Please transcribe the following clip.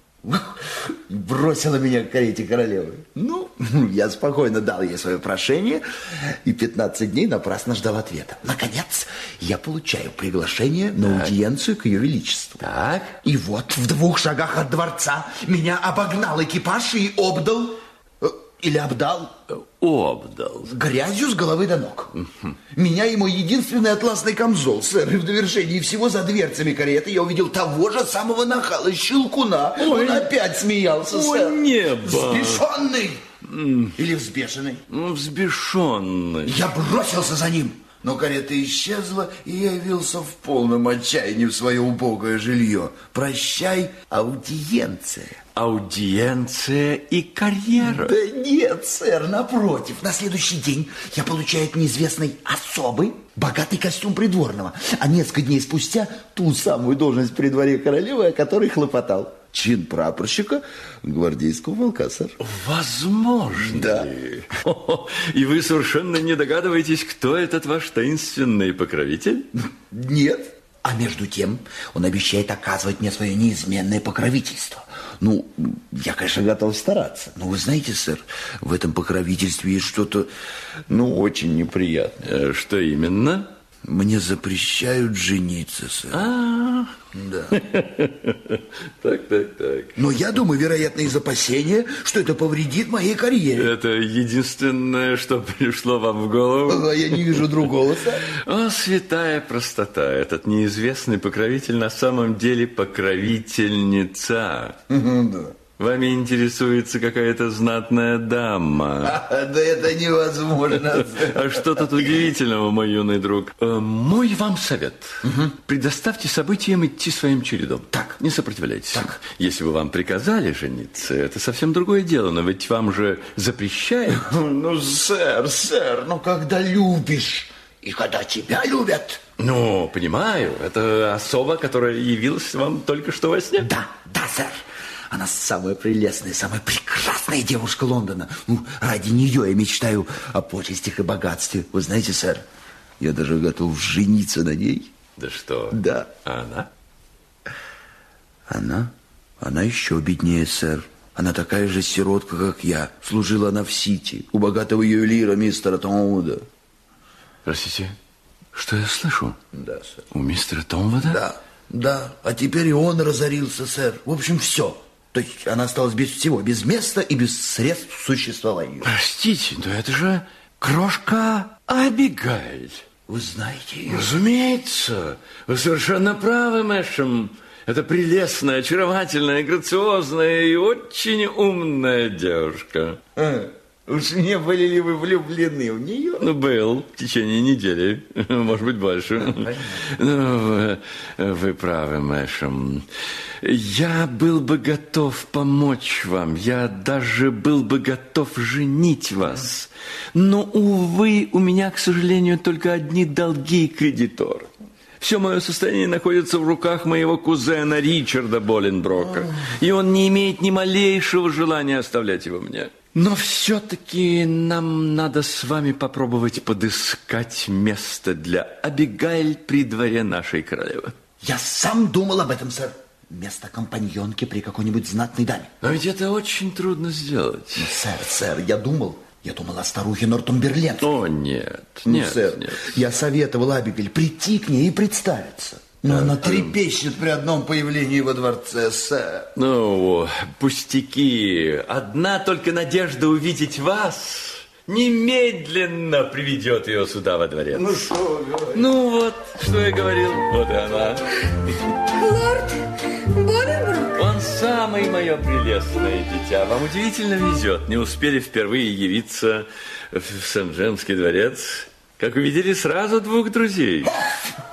и бросила меня к карете королевы. Ну, я спокойно дал ей свое прошение и 15 дней напрасно ждал ответа. Наконец, я получаю приглашение на аудиенцию к ее величеству. Так. И вот в двух шагах от дворца меня обогнал экипаж и обдал, или обдал, Обдал. грязью с головы до ног. Меня и мой единственный атласный камзол, сэр, и в довершении всего за дверцами кареты я увидел того же самого нахала, щелкуна. Он опять смеялся, О, сэр. небо! Взбешенный! Или взбешенный. Ну, взбешенный. Я бросился за ним. Но карета исчезла, и я явился в полном отчаянии в свое убогое жилье. Прощай, аудиенция. Аудиенция и карьера. Да нет, сэр, напротив. На следующий день я получаю от неизвестной особы богатый костюм придворного, а несколько дней спустя ту самую должность при дворе королевы, о которой хлопотал. Чин прапорщика гвардейского полка, сэр. Возможно. Да. О, И вы совершенно не догадываетесь, кто этот ваш таинственный покровитель? Нет. А между тем он обещает оказывать мне свое неизменное покровительство. Ну, я, конечно, готов стараться. Но вы знаете, сэр, в этом покровительстве есть что-то, ну, очень неприятное. Э, Что именно? Мне запрещают жениться, сэр. А, Да. так, так, так. Но я думаю, вероятно, из опасения, что это повредит моей карьере. Это единственное, что пришло вам в голову? А я не вижу другого, сэр. О, святая простота! Этот неизвестный покровитель на самом деле покровительница. Да. Вами интересуется какая-то знатная дама. А, да это невозможно. А что тут удивительного, мой юный друг? Э, Мой вам совет. Предоставьте событиям идти своим чередом. Так. Не сопротивляйтесь. Так. Если бы вам приказали жениться, это совсем другое дело, но ведь вам же запрещают. Ну, сэр, сэр, ну когда любишь и когда тебя любят. Ну, понимаю, это особа, которая явилась вам только что во сне. Да, да, сэр. Она самая прелестная, самая прекрасная девушка Лондона. Ну, ради нее я мечтаю о почестях и богатстве. Вы знаете, сэр, я даже готов жениться на ней. Да что? Да. А она? Она? Она еще беднее, сэр. Она такая же сиротка, как я. Служила она в Сити, у богатого ювелира мистера Томвуда. Простите, что я слышу? Да, сэр. У мистера Томвуда? Да, да. А теперь и он разорился, сэр. В общем, все. То есть она осталась без всего, без места и без средств к существованию. Простите, но это же крошка Абигайль. Вы знаете ее? Разумеется, вы совершенно правы, Мэшем. Это прелестная, очаровательная, грациозная и очень умная девушка. А, уж не были ли вы влюблены в нее? Ну, был в течение недели, может быть, больше. Ну, вы, вы правы, Мэшем. Я был бы готов помочь вам, я даже был бы готов женить вас. Но, увы, у меня, к сожалению, только одни долги и кредиторы. Все мое состояние находится в руках моего кузена Ричарда Боленброка, и он не имеет ни малейшего желания оставлять его мне. Но все-таки нам надо с вами попробовать подыскать место для Абигайль при дворе нашей королевы. Я сам думал об этом, сэр. Место компаньонки при какой-нибудь знатной даме. Но ведь это очень трудно сделать. Ну, сэр, сэр, я думал, я думал о старухе Нортумберлен. О, нет, Ну, нет, сэр, нет. я советовал Абигель прийти к ней и представиться. Но она трепещет при одном появлении во дворце, сэр. Ну, пустяки. Одна только надежда увидеть вас немедленно приведет ее сюда во дворец. Ну, что Ну вот, что я говорил. Вот и она. Лорд Боленбрук. Он самый мое прелестное дитя. Вам удивительно везет. Не успели впервые явиться в Сен-Джемский дворец, как увидели сразу двух друзей.